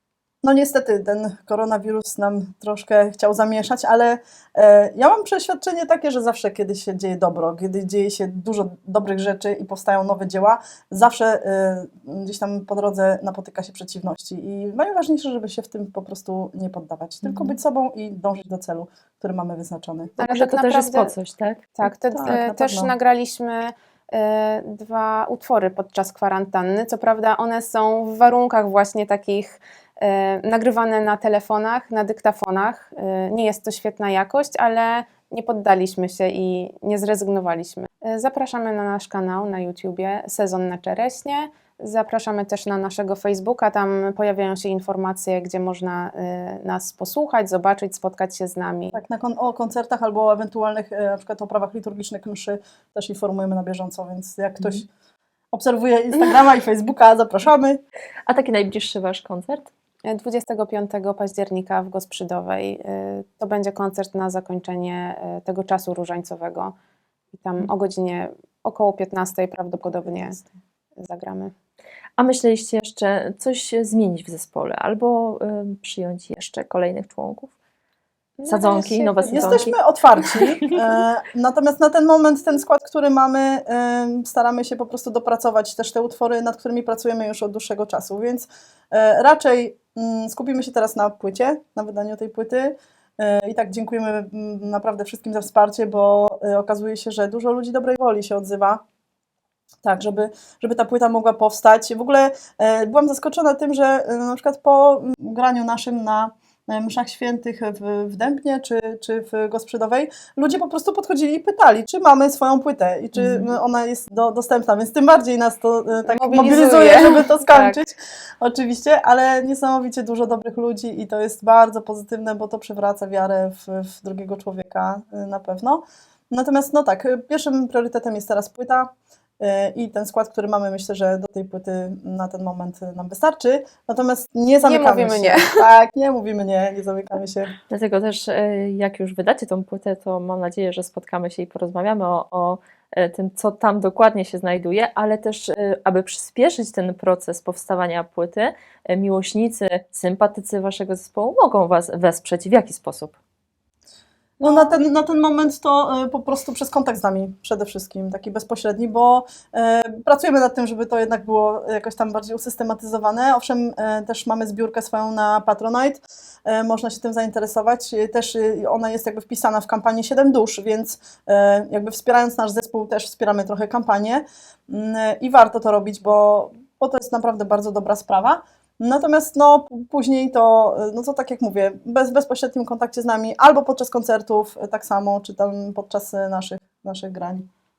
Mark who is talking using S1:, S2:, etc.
S1: No niestety ten koronawirus nam troszkę chciał zamieszać, ale e, ja mam przeświadczenie takie, że zawsze kiedy się dzieje dobro, kiedy dzieje się dużo dobrych rzeczy i powstają nowe dzieła, zawsze e, gdzieś tam po drodze napotyka się przeciwności i najważniejsze, żeby się w tym po prostu nie poddawać, tylko
S2: Mhm.
S1: być sobą i dążyć do celu, który mamy wyznaczony.
S3: Ale
S2: Także
S3: tak
S2: to też jest po
S3: naprawdę-
S2: coś, tak?
S3: Tak, te,
S1: Tak,
S3: e,
S1: na
S3: też nagraliśmy e, dwa utwory podczas kwarantanny. Co prawda one są w warunkach właśnie takich nagrywane na telefonach, na dyktafonach. E, nie jest to świetna jakość, ale nie poddaliśmy się i nie zrezygnowaliśmy. E, zapraszamy na nasz kanał na YouTubie Sezon na Czereśnie. Zapraszamy też na naszego Facebooka, tam pojawiają się informacje, gdzie można y, nas posłuchać, zobaczyć, spotkać się z nami.
S1: Tak, na kon- o koncertach albo o ewentualnych e, na przykład oprawach liturgicznych mszy też informujemy na bieżąco, więc jak ktoś obserwuje Instagrama i Facebooka, zapraszamy.
S2: A taki najbliższy Wasz koncert?
S3: 25 października w Gosprzydowej y, to będzie koncert na zakończenie y, tego czasu różańcowego. I tam o godzinie około 15 prawdopodobnie zagramy.
S2: A myśleliście jeszcze coś zmienić w zespole albo y, przyjąć jeszcze kolejnych członków? Sadzonki,
S3: razie
S2: nowe sadzonki.
S1: Jesteśmy otwarci, e, natomiast na ten moment ten skład, który mamy, e, staramy się po prostu dopracować też te utwory, nad którymi pracujemy już od dłuższego czasu, więc e, raczej mm, skupimy się teraz na płycie, na wydaniu tej płyty. I tak dziękujemy mm, naprawdę wszystkim za wsparcie, bo okazuje się, że dużo ludzi dobrej woli się odzywa. Tak, żeby, żeby ta płyta mogła powstać. W ogóle e, byłam zaskoczona tym, że e, na przykład po mm, graniu naszym na mszach świętych w, w Dębnie czy, czy w Gosprzydowej, ludzie po prostu podchodzili i pytali, czy mamy swoją płytę i czy
S2: Mhm.
S1: ona jest do, dostępna, więc tym bardziej nas to e, tak
S3: Mobilizuje.
S1: mobilizuje, żeby to skończyć. Oczywiście, ale niesamowicie dużo dobrych ludzi i to jest bardzo pozytywne, bo to przywraca wiarę w, w drugiego człowieka e, na pewno. Natomiast no tak, e, pierwszym priorytetem jest teraz płyta e, i ten skład, który mamy, myślę, że do tej płyty na ten moment nam wystarczy. Natomiast nie zamykamy
S3: mówimy
S1: się.
S3: nie.
S1: Tak, nie mówimy nie, nie zamykamy się.
S2: Dlatego też, e, jak już wydacie tą płytę, to mam nadzieję, że spotkamy się i porozmawiamy o, o e, tym, co tam dokładnie się znajduje, ale też, aby przyspieszyć ten proces powstawania płyty, miłośnicy, sympatycy Waszego zespołu mogą Was wesprzeć. W jaki sposób?
S1: No na ten, na ten moment to e, po prostu przez kontakt z nami przede wszystkim, taki bezpośredni, bo e, pracujemy nad tym, żeby to jednak było jakoś tam bardziej usystematyzowane. Owszem, e, też mamy zbiórkę swoją na Patronite, można się tym zainteresować. Też ona jest jakby wpisana w kampanię 7 dusz, więc jakby wspierając nasz zespół też wspieramy trochę kampanię Mm, i warto to robić, bo, bo to jest naprawdę bardzo dobra sprawa. Natomiast no, później to, y, no to tak jak mówię, bez, bezpośrednim kontakcie z nami, albo podczas koncertów y, tak samo, czy tam podczas y, naszych, naszych grań,